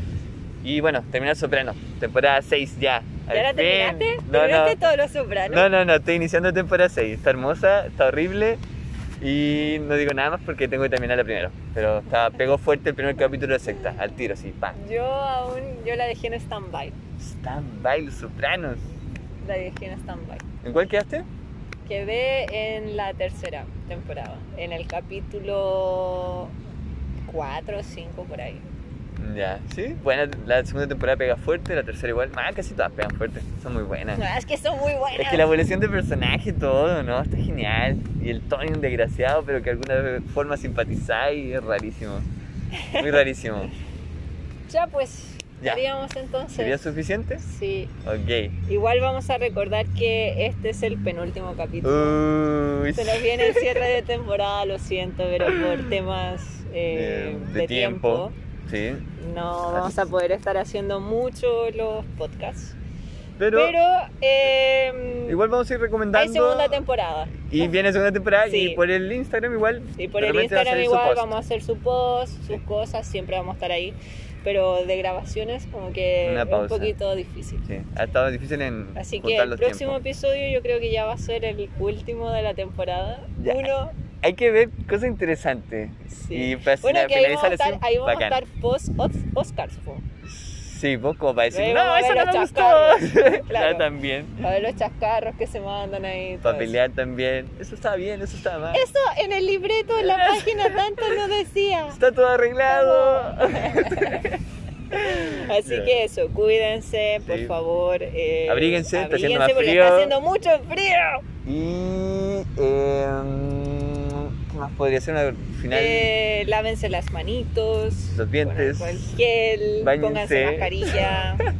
Y bueno, terminar Soprano, temporada 6 ya. ¿Ya la Al fin. terminaste? No, no, ¿Terminaste todos los sopranos? no, no, no, estoy iniciando temporada 6. Está hermosa, está horrible. Y no digo nada más porque tengo que terminarla primero. Pero estaba, pegó fuerte el primer capítulo de secta, al tiro, así, pam. Yo aún, yo la dejé en stand-by. Stand-by, los sopranos. La dejé en stand-by. ¿En cuál quedaste? Quedé en la tercera temporada, en el capítulo 4 o 5 por ahí. Ya, sí. Bueno, la segunda temporada pega fuerte, la tercera igual. Ah, casi todas pegan fuerte, son muy buenas. No, Ah, es que son muy buenas. Ah. Es que la evolución de personaje, todo, ¿no? Está genial. Y el Tony, un desgraciado, pero que de alguna forma simpatizáis, es rarísimo. Muy rarísimo. Ya pues, Ya. haríamos entonces. ¿Sería suficiente? Sí. Ok. Igual vamos a recordar que este es el penúltimo capítulo. Uy, Se nos viene el cierre de temporada, lo siento, pero por temas eh, eh, de, tiempo. Sí. no vamos a poder estar haciendo mucho los podcasts. Pero, Pero, eh, igual vamos a ir hay recomendando. segunda temporada. Y viene segunda temporada Sí. y por el Instagram igual. Y por de el repente va a Instagram salir su igual post. vamos a hacer su post, sus cosas, siempre vamos a estar ahí. Pero de grabaciones como que Una es un pausa. poquito difícil. Sí, ha estado difícil en Así que juntar el los próximo tiempos. episodio yo creo que ya va a ser el último de la temporada. Ya. Uno, Hay que ver cosas interesantes. sí. Y pues, para final- bueno, que ahí vamos a finalizar estar, así, ahí vamos bacán. a estar post Os- Oscars, po. Sí, vos como para decir, Ahí vamos no, a eso ver no los me gustó. chascarros. Claro. Ya también. a ver los chascarros que se mandan ahí. todo Para pelear también. Eso estaba bien, eso estaba mal. eso. Eso en el libreto, en la página tanto no decía. Está todo arreglado. Así Ya. que eso, cuídense, por Sí. favor. eh, Abríguense, está haciendo más abríguense porque frío. está haciendo mucho frío. Y. Eh, ¿Qué más podría ser? Una final. Eh, lávense las manitos, Los dientes. con alcohol gel, Báñense. pónganse mascarilla,